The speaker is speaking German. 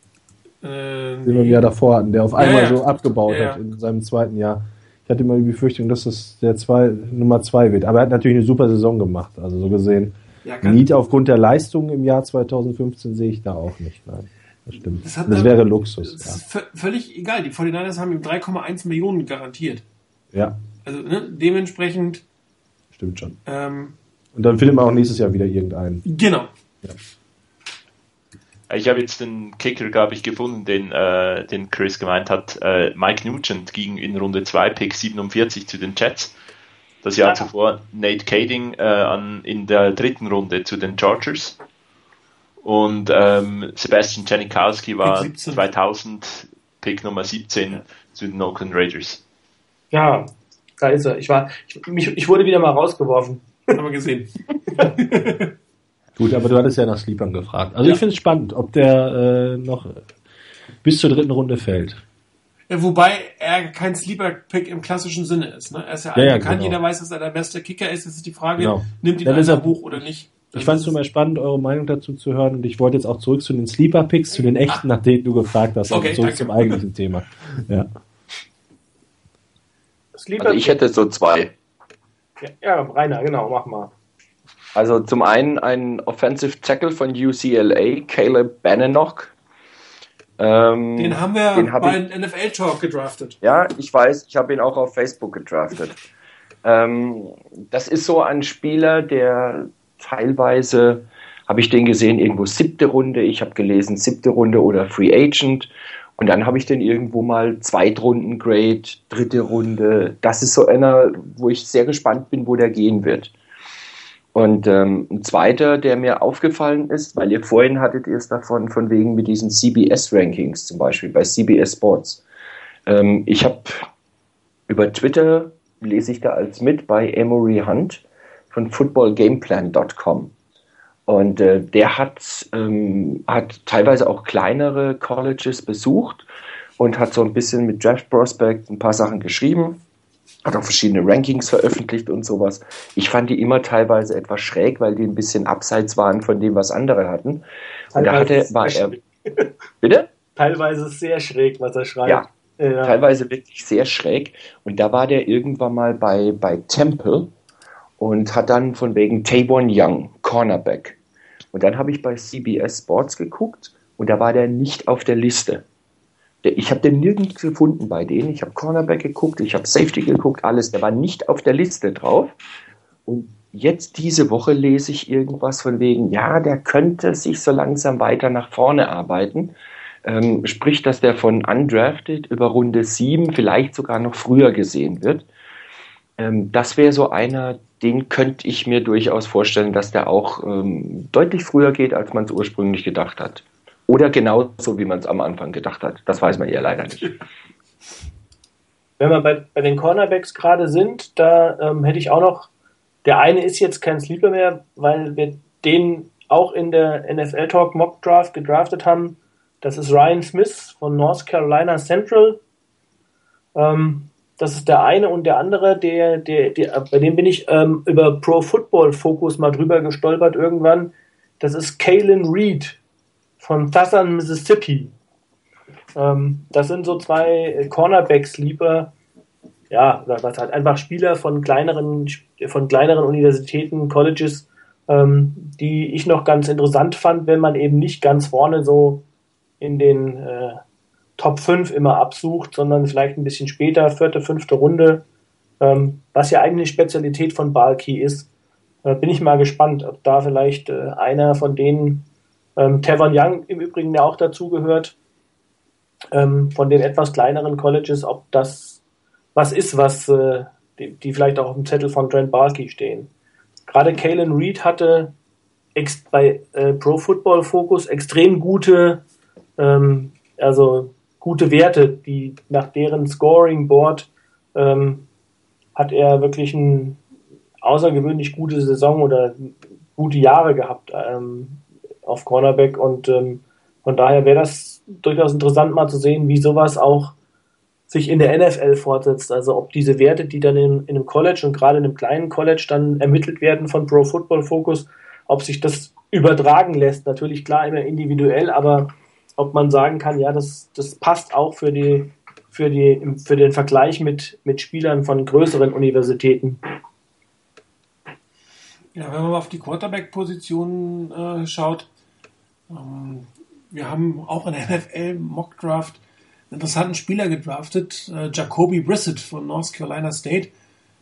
Äh, Den wir im Jahr davor hatten, der auf einmal ja, ja. so abgebaut ja, hat in seinem zweiten Jahr. Ich hatte immer die Befürchtung, dass das der zwei, Nummer zwei wird. Aber er hat natürlich eine super Saison gemacht. Also so gesehen, ja, Need aufgrund der Leistung im Jahr 2015 sehe ich da auch nicht. Nein, das stimmt. Das, das wäre Luxus. Das ist völlig egal. Die 49ers haben ihm 3,1 Millionen garantiert. Ja. Also ne, dementsprechend. Stimmt schon. Ähm, Und dann findet man auch nächstes Jahr wieder irgendeinen. Genau. Ja. Ich habe jetzt den Kicker, glaube ich, gefunden, den, äh, den Chris gemeint hat. Äh, Mike Nugent ging in Runde 2, Pick 47 zu den Jets. Das Jahr ja. zuvor Nate Kading äh, an, in der dritten Runde zu den Chargers. Und ähm, Sebastian Janikowski war 2000 Pick Nummer 17 zu den Oakland Raiders. Ja, da ist er. Ich, war, ich, mich, ich wurde wieder mal rausgeworfen. Haben wir gesehen. Gut, aber du hattest ja nach Sleepern gefragt. Also ja. ich finde es spannend, ob der äh, noch bis zur dritten Runde fällt. Ja, wobei er kein Sleeper-Pick im klassischen Sinne ist. Ne? Er ist ja, ja, ja genau. jeder weiß, dass er der beste Kicker ist. Das ist die Frage, genau. nimmt ihn einer hoch oder nicht. Ich fand es nur mal spannend, eure Meinung dazu zu hören und ich wollte jetzt auch zurück zu den Sleeper-Picks, zu den echten, ah. nach denen du gefragt hast, also okay, zurück danke. zum eigentlichen Thema. Ja. Also ich hätte so zwei. Ja, ja, Rainer, genau, mach mal. Also zum einen ein Offensive Tackle von UCLA, Caleb Bannock. Ähm, den haben wir den hab bei NFL Talk gedraftet. Ja, ich weiß, ich habe ihn auch auf Facebook gedraftet. ähm, das ist so ein Spieler, der teilweise, habe ich den gesehen, irgendwo siebte Runde, ich habe gelesen siebte Runde oder Free Agent. Und dann habe ich den irgendwo mal Zweitrunden-Grade, dritte Runde. Das ist so einer, wo ich sehr gespannt bin, wo der gehen wird. Und ähm, ein zweiter, der mir aufgefallen ist, weil ihr vorhin hattet ihr es davon, von wegen mit diesen CBS-Rankings zum Beispiel, bei CBS Sports. Ähm, ich habe über Twitter, lese ich da als mit, bei Emory Hunt von footballgameplan.com. Und äh, der hat, ähm, hat teilweise auch kleinere Colleges besucht und hat so ein bisschen mit Draft Prospect ein paar Sachen geschrieben hat auch verschiedene Rankings veröffentlicht und sowas. Ich fand die immer teilweise etwas schräg, weil die ein bisschen abseits waren von dem, was andere hatten. Und da hatte, war er. Bitte? Teilweise sehr schräg, was er schreibt. Ja, ja, teilweise wirklich sehr schräg. Und da war der irgendwann mal bei, bei Temple und hat dann von wegen Tavon Young, Cornerback. Und dann habe ich bei CBS Sports geguckt und da war der nicht auf der Liste. Ich habe den nirgends gefunden bei denen. Ich habe Cornerback geguckt, ich habe Safety geguckt, alles. Der war nicht auf der Liste drauf. Und jetzt diese Woche lese ich irgendwas von wegen, ja, der könnte sich so langsam weiter nach vorne arbeiten. Ähm, sprich, dass der von undrafted über Runde 7 vielleicht sogar noch früher gesehen wird. Ähm, das wäre so einer, den könnte ich mir durchaus vorstellen, dass der auch ähm, deutlich früher geht, als man es ursprünglich gedacht hat. Oder genauso, wie man es am Anfang gedacht hat. Das weiß man ja leider nicht. Wenn wir bei, bei den Cornerbacks gerade sind, da ähm, hätte ich auch noch, der eine ist jetzt kein Sleeper mehr, weil wir den auch in der NFL Talk Mock Draft gedraftet haben. Das ist Ryan Smith von North Carolina Central. Ähm, das ist der eine und der andere, der, der, der bei dem bin ich ähm, über Pro Football Focus mal drüber gestolpert irgendwann. Das ist Kalen Reed von Southern Mississippi. Ähm, das sind so zwei Cornerbacks-Lieber, ja, was halt einfach Spieler von kleineren, von kleineren Universitäten, Colleges, ähm, die ich noch ganz interessant fand, wenn man eben nicht ganz vorne so in den äh, Top 5 immer absucht, sondern vielleicht ein bisschen später, vierte, fünfte Runde, ähm, was ja eigentlich Spezialität von Balki ist. Äh, bin ich mal gespannt, ob da vielleicht äh, einer von denen ähm, Tevon Young im Übrigen ja auch dazugehört, ähm, von den etwas kleineren Colleges, ob das was ist, was äh, die, die, vielleicht auch auf dem Zettel von Trent Balky stehen. Gerade Kalen Reed hatte bei äh, Pro Football Focus extrem gute, ähm, also gute Werte, die nach deren Scoring Board ähm, hat er wirklich eine außergewöhnlich gute Saison oder gute Jahre gehabt. Ähm, auf Cornerback und ähm, von daher wäre das durchaus interessant mal zu sehen, wie sowas auch sich in der NFL fortsetzt. Also ob diese Werte, die dann in, in einem College und gerade in einem kleinen College dann ermittelt werden von Pro Football Focus, ob sich das übertragen lässt. Natürlich klar immer individuell, aber ob man sagen kann, ja, das, das passt auch für die für, die, für den Vergleich mit, mit Spielern von größeren Universitäten. Ja, wenn man mal auf die Quarterback-Position äh, schaut, wir haben auch in der NFL Mock Draft einen interessanten Spieler gedraftet, äh, Jacoby Brissett von North Carolina State.